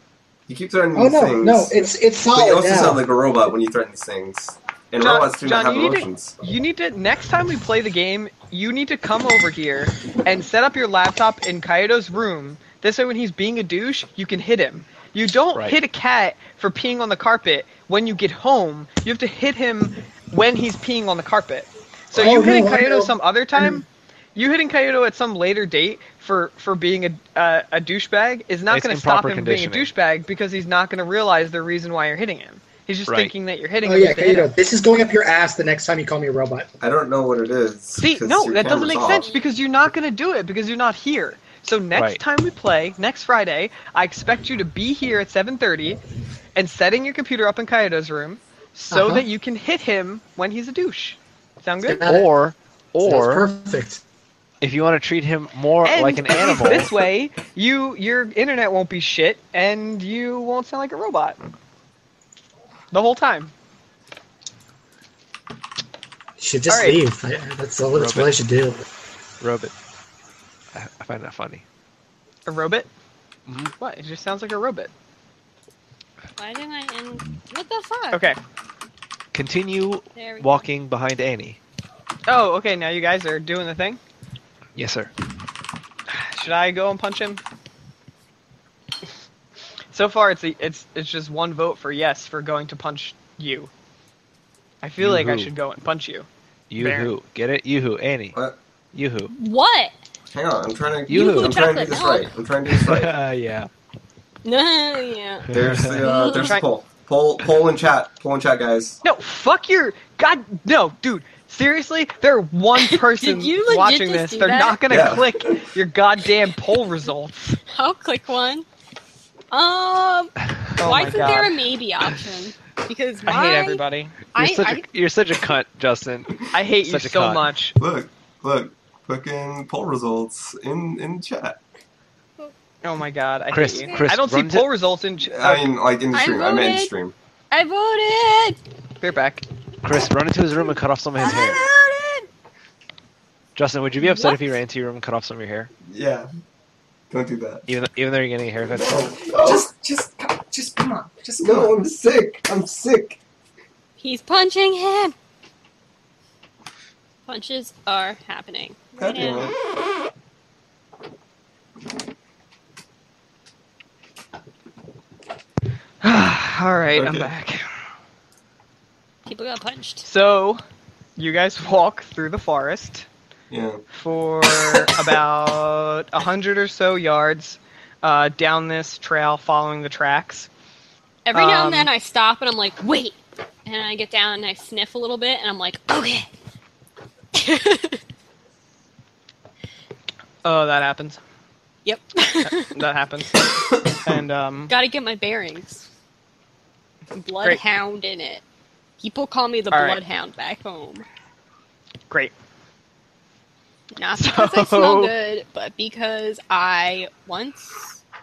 You keep threatening Oh these no, things. no, it's it's but you solid also now. sound like a robot when you threaten these things. And John- robots do John, not have you need to- emotions. You need to next time we play the game, you need to come over here and set up your laptop in Kaido's room. This way when he's being a douche, you can hit him. You don't Right. hit a cat for peeing on the carpet when you get home. You have to hit him when he's peeing on the carpet. So Oh, you hitting no, I know. Kaido some other time, you hitting Kaido at some later date for, for being a uh, a douchebag is not It's going to stop improper him from being a douchebag because he's not going to realize the reason why you're hitting him. He's just Right. thinking that you're hitting Oh him. yeah, to hit Kaito, him. this is going up your ass the next time you call me a robot. I don't know what it is. See, 'cause no, your that doesn't camera's make off. sense because you're not going to do it because you're not here. So next Right. time we play, next Friday, I expect you to be here at 7:30 and setting your computer up in Kaido's room so Uh-huh. that you can hit him when he's a douche. Sound good? Got it. Or or Sounds perfect. if you want to treat him more And like an animal, This way, you your internet won't be shit and you won't sound like a robot. The whole time. Should just All right. leave. I- that's all. That's what I should do. robot. I, I find that funny. A robot? Mhm. What? It just sounds like a robot. Why did I end? What the fuck? Okay. Continue There we go. walking behind Annie. Oh, okay. Now you guys are doing the thing. Yes, sir. Should I go and punch him? So far, it's a, it's it's just one vote for yes for going to punch you. I feel You like I who? should go and punch you. Yoo Baron. hoo. Get it? Yoo hoo. Annie. What? Yoo hoo. What? Hang on, I'm trying to. Yoo-hoo. I'm trying to do this Chocolate right. I'm trying to do this right. yeah. yeah. There's the uh, there's the Try- poll. Poll poll in chat. Poll in chat, guys. No, fuck your god. No, dude. Seriously, they're one person Did you legit watching just this. do They're that? not gonna Yeah. click your goddamn poll results. I'll click one. Um, Oh why my isn't god. there a maybe option? Because I hate my- everybody. You're, I, such a I- you're such a cunt, Justin. I hate Such you a so cunt. much. Look, look, fucking poll results in in chat. Oh my god, I Chris- hate you. Chris, I don't see run to- poll results in. Ch- I mean, like in the I stream. I meant in voted. stream. I voted. They're oh, back. Chris, run into his room and cut off some of his hair. I voted. Justin, would you be upset if he What? ran into your room and cut off some of your hair? Yeah. Don't do that. Even though, even though you're getting a haircut? Just, just, just come on. Just no. I'm sick. I'm sick. He's punching him. Punches are happening. Right now. All right, I'm Okay. back. People got punched. So, you guys walk through the forest Yeah. for about a hundred or so yards uh, down this trail, following the tracks. Every now Um, and then I stop and I'm like, wait. And I get down and I sniff a little bit and I'm like, okay. Oh, that happens. yep. That happens. and um, Gotta get my bearings. Bloodhound in it. People call me the All right. bloodhound back home. great. Not because I smell So- good, but because I once